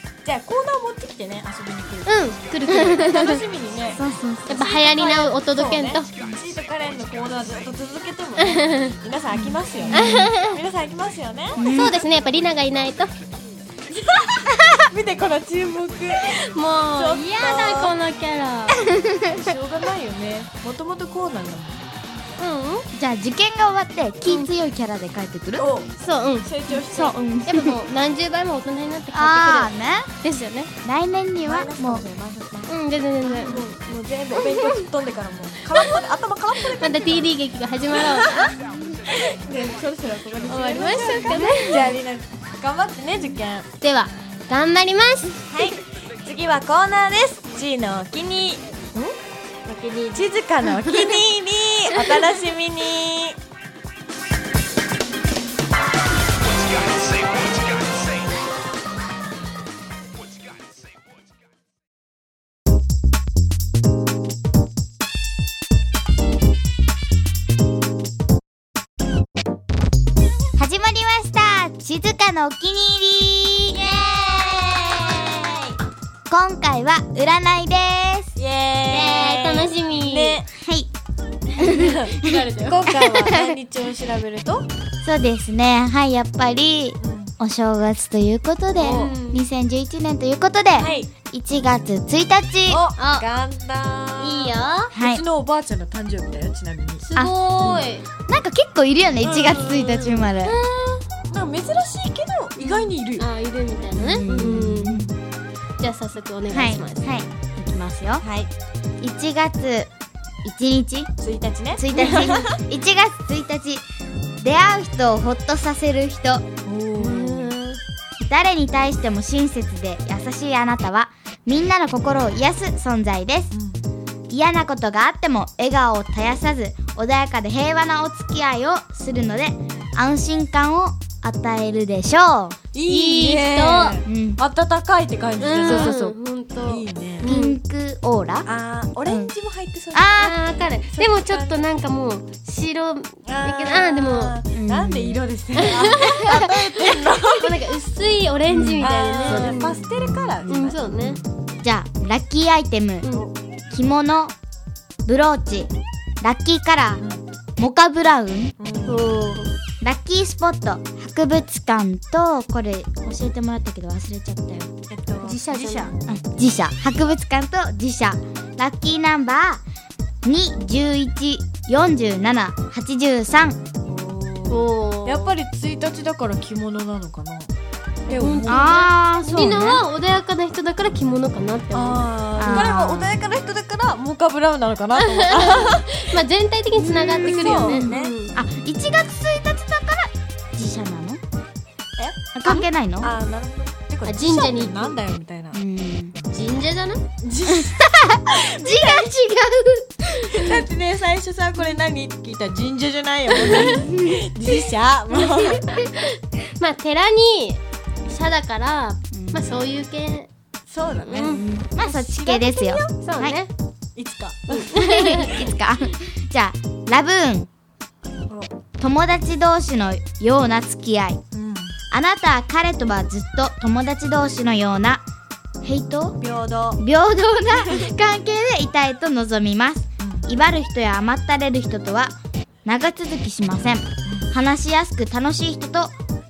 じゃあコーナー持ってきてね遊びに来うん来る 来るる楽しみにねそうそうやっぱ流行りなお届けんとそうねチートカレンのコーナーずっと続けてもね皆さん飽きますよね皆さん飽きますよねそうですねやっぱりりながいないと見てこの注目もうう嫌嫌だだここのキャ ラしょうがないよねもともとコーナーなのうんじゃあ受験が終わって気強いキャラで帰ってくるおそううん成長してそううんやっぱもう何十倍も大人にな って帰ってくあーねるですよね来年にはもううん全然全然もうもう全部お勉強吹っ飛んでからもう空っぽで頭空っぽでまた TD 劇が始まろうねそろそろここに終わりましょうかねじゃあみんな頑張ってね受 験はでは頑張りますい次はコーナーです G のお気に入りお気に入り静かのお気に入りお楽しみに始まりました静かのお気に入り今回は占いですイエえーイー、楽しみ ねはい今回は何日を調べるとそうですねはいやっぱりお正月ということでお2011年ということで、はい1月1日おあ簡単いいよはういちのおばあちゃんの誕生日だよちなみにすごーいなんか結構いるよね1月1日生まれなんか珍しいけど意外にいるよあいるみたいなねうんじゃあ早速お願はいいします、はいいきますよはい1月1 1日日ね1日 1月1日出会う人をホッとさせる人誰に対しても親切で優しいあなたはみんなの心を癒す存在です嫌なことがあっても笑顔を絶やさず穏やかで平和なお付き合いをするので安心感を与えるでしょいいねう、うん、温かいって感じうんでそうすそうそう本当いいねピンクオーラあーオレンジも入ってそうああーわかるでもちょっとなんかもう白だけどあーでもあーなんで色ですねこうなんか薄いオレンジみたいあなーねパステルカラーうんそうねじゃあラッキーアイテムうん着物ブローチラッキーカラーモカブラウンうんおーラッキースポット博物館とこれ教えてもらったけど忘れちゃったよえっと自社じゃあ自社博物館と自社ラッキーナンバー2114783おーやっぱり1日だから着物なのかなでも本当あーりなは穏やかな人だから着物かなって思うああーー彼は穏やかな人だからモカブラウンなのかなと思っ たまあ全体的につながってくるよねうんそうねうんあ1月1日だから自社なのあ関係ないのあーなるほどてかあ神社に行く辞書ってなんだよみたいなうん神社じゃない字が違うだってね最初さこれ何って聞いたら神社じゃないよ 自社もう まあ寺に社だからまあそういう系そうだね、うんまあそっち系ですよそうねいつか いつかじゃあラブーン友達同士のような付き合いうんあなた彼とはずっと友達同士のようなヘイト平等平等な関係でいたいと望みます威張る人や甘ったれる人とは長続きしません話しやすく楽しい人と